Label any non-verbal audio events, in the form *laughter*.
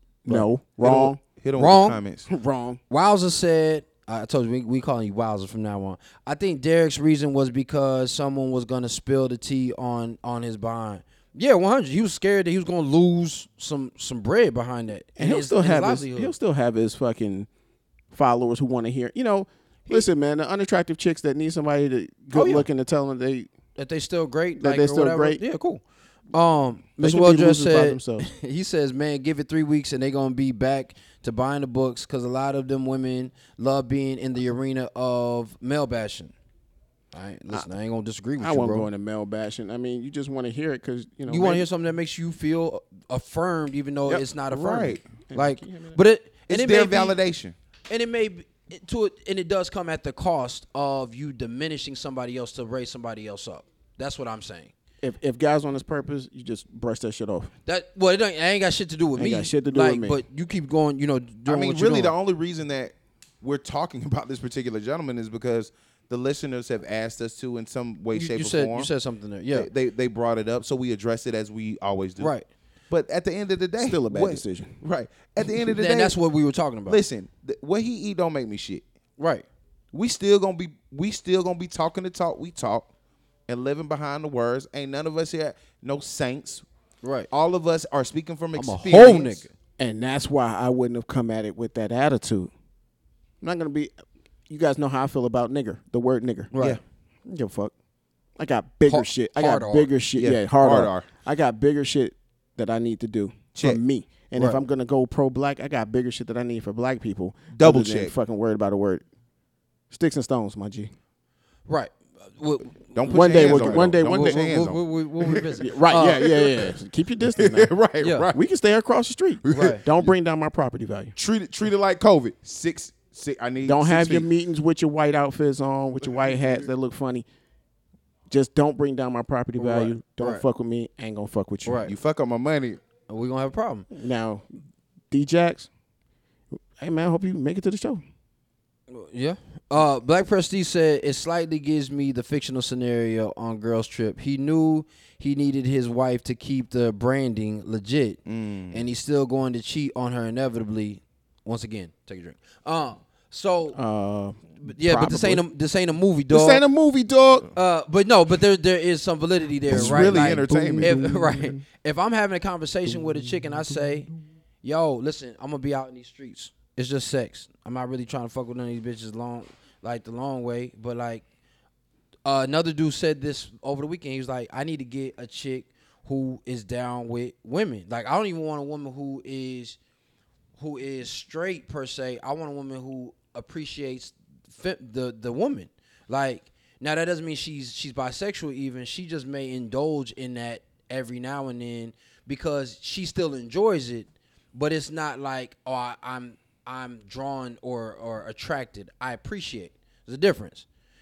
No. Hit on- Wrong. Hit on Wrong. With the comments. *laughs* Wrong. Wowzer said, I told you, we, we calling you Wowzer from now on. I think Derek's reason was because someone was going to spill the tea on on his behind. Yeah, 100. He was scared that he was going to lose some some bread behind that. and he'll his- still his have his, livelihood. he'll still have his fucking followers who want to hear. You know, listen, man, the unattractive chicks that need somebody to good Oh, yeah. looking to tell them they that they still great. That like, they or still whatever. great. Yeah, cool. Um, They Mr. can be Well just losers by said themselves. *laughs* he says, man, give it three weeks and they're gonna be back to buying the books because a lot of them women love being in the arena of male bashing. I ain't, listen, I, ain't gonna disagree with I you, won't bro. go into male bashing. I mean, you just want to hear it because you know you want to maybe- hear something that makes you feel affirmed, even though it's not affirmed. Right. Like, but it and It's it their may be- validation. and it may be, it- to it, and it does come at the cost of you diminishing somebody else to raise somebody else up. That's what I'm saying. if if guys on this purpose, you just brush that shit off. That well, it ain't, it ain't got shit to do with me. got shit to do like, with me. But you keep going, you know. Doing I mean, what you're really, the doing. only reason that we're talking *laughs* about this particular gentleman is because the listeners have asked us to in some way, you, shape, you or said form. you said something there. Yeah, They, they they brought it up, so we address it as we always do. Right. But at the end of the day, Still a bad decision. Right. At the end *laughs* of the day, and that's what we were talking about. Listen, th- what he eat don't make me shit. right, We still gonna be we still gonna be talking the talk we talk, and living behind the words. Ain't none of us here no saints. Right. All of us are speaking from I'm a experience. whole nigga. And that's why I wouldn't have come at it with that attitude. I'm not gonna be. You guys know how I feel about nigger. The word nigger. Right. Yeah. I don't give a fuck. I got bigger Hard- shit. I hard got R. bigger shit. Yeah, Yeah, hard, hard R. R. I got bigger shit that I need to do Check. for me. And if Right. I'm gonna go pro black, I got bigger shit that I need for black people. Double other than check. Fucking word about a word. Sticks and stones, my G. Right. Uh, we'll, Don't put One your day hands we'll- on her, one day- though. Don't one day- put your hands we'll, on we'll, her. we'll, we'll *laughs* revisit. Yeah, right? Uh, yeah, yeah, yeah. So keep your distance. Now. right, Yeah. right. We can stay across the street. Right. Don't bring down my property value. Treat it, treat it like COVID. Six, six. I need. Don't six have your feet. meetings with your white outfits on, with your white hats that look funny. Just don't bring down my property value. Don't right. fuck with me. Ain't gonna fuck with you. Right. You fuck up my money. We're gonna have a problem. Now, D Jax, hey man, hope you make it to the show. Yeah. Uh, Black Prestige said it slightly gives me the fictional scenario on Girls Trip. He knew he needed his wife to keep the branding legit, Mm. and he's still going to cheat on her inevitably. Once again, take a drink. Uh, so Uh, but yeah, but this ain't a, this ain't a movie, dog. This ain't a movie, dog. uh, but no, but there there is some validity there, It's right? really entertainment. If, *laughs* right. If I'm having a conversation with a chick and I say, "Yo, listen, I'm gonna be out in these streets. It's just sex. I'm not really trying to fuck with none of these bitches long, like the long way." But like, uh, another dude said this over the weekend. He was like, "I need to get a chick who is down with women. Like, I don't even want a woman who is." who is straight per se. I want a woman who appreciates fe- the the woman. Like now, that doesn't mean she's she's bisexual. Even she just may indulge in that every now and then because she still enjoys it. But it's not like oh I, I'm I'm drawn or or attracted. I appreciate. There's a difference.